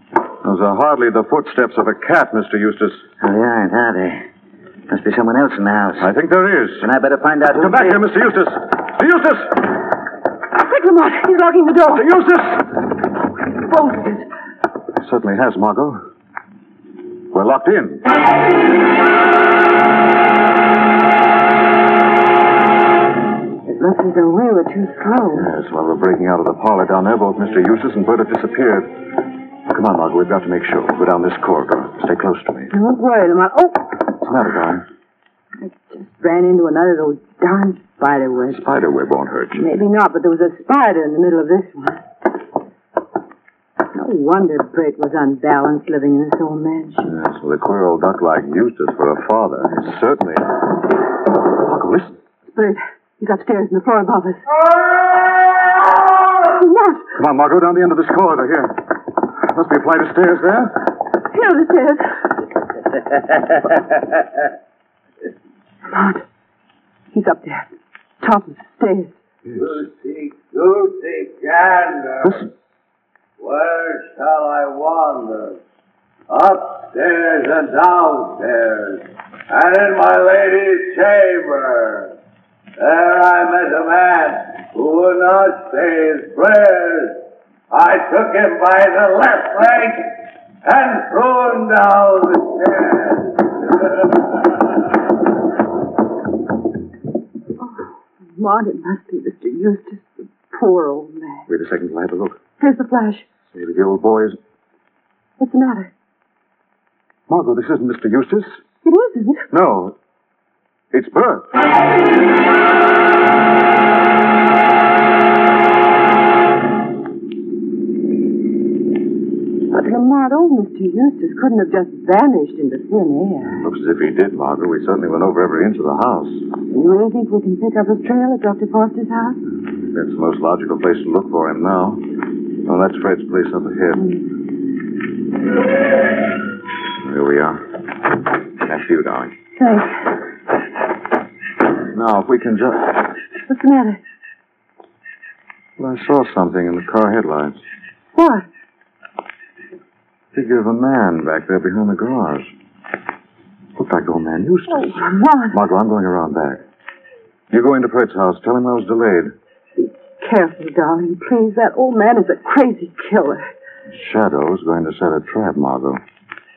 Those are hardly the footsteps of a cat, Mr. Eustace. Oh, they aren't, are they? Must be someone else in the house. I think there is. And I better find out who. Come back it here, is. Mr. Eustace. Mr. Eustace! Quick, Lamont! He's locking the door. Mr. Eustace! Bolted it. Certainly has, Margot. We're locked in. It looks as though we were too slow. Yes, while we're breaking out of the parlor down there, both Mr. Eustace and Bert have disappeared. Come on, Margot, we've got to make sure. Go down this corridor. Stay close to me. Don't worry, Lamont. Oh, What's the matter, Guy? ran into another of those darn spider webs. Spider web won't hurt you. Maybe not, but there was a spider in the middle of this one. No wonder Bert was unbalanced living in this old mansion. Yes, with a queer old duck like Eustace for a father. It's certainly. Margot, listen. Bert, he's upstairs in the floor above us. Lamont, Come on, Margot, down the end of this corridor here. Must be a flight of stairs there. here are the stairs. Lamont, he's up there, top of the stairs. Goosey, goosey, gander. Listen. Where shall I wander? Upstairs and downstairs, and in my lady's chamber. There I met a man who would not say his prayers. I took him by the left leg and threw him down the stairs. Lamont, it must be Mr. Eustace, the poor old man. Wait a second till I have a look. Here's the flash. Maybe the old boy is. What's the matter? Margot, this isn't Mr. Eustace. It isn't. No. It's Bert. But Lamont, old Mr. Eustace couldn't have just vanished into thin air. Looks as if he did, Margot. We certainly went over every inch of the house. Do you really think we can pick up his trail at Dr. Foster's house? That's the most logical place to look for him now. Well, that's Fred's place up ahead. Here we are. That's you, darling. Thanks. Now, if we can just. What's the matter? Well, I saw something in the car headlights. What? Figure of a man back there behind the garage. Looked like old man Eustace. Lamont, Margot, I'm going around back. You go into Fred's house. Tell him I was delayed. careful, darling, please. That old man is a crazy killer. Shadow's going to set a trap, Margot.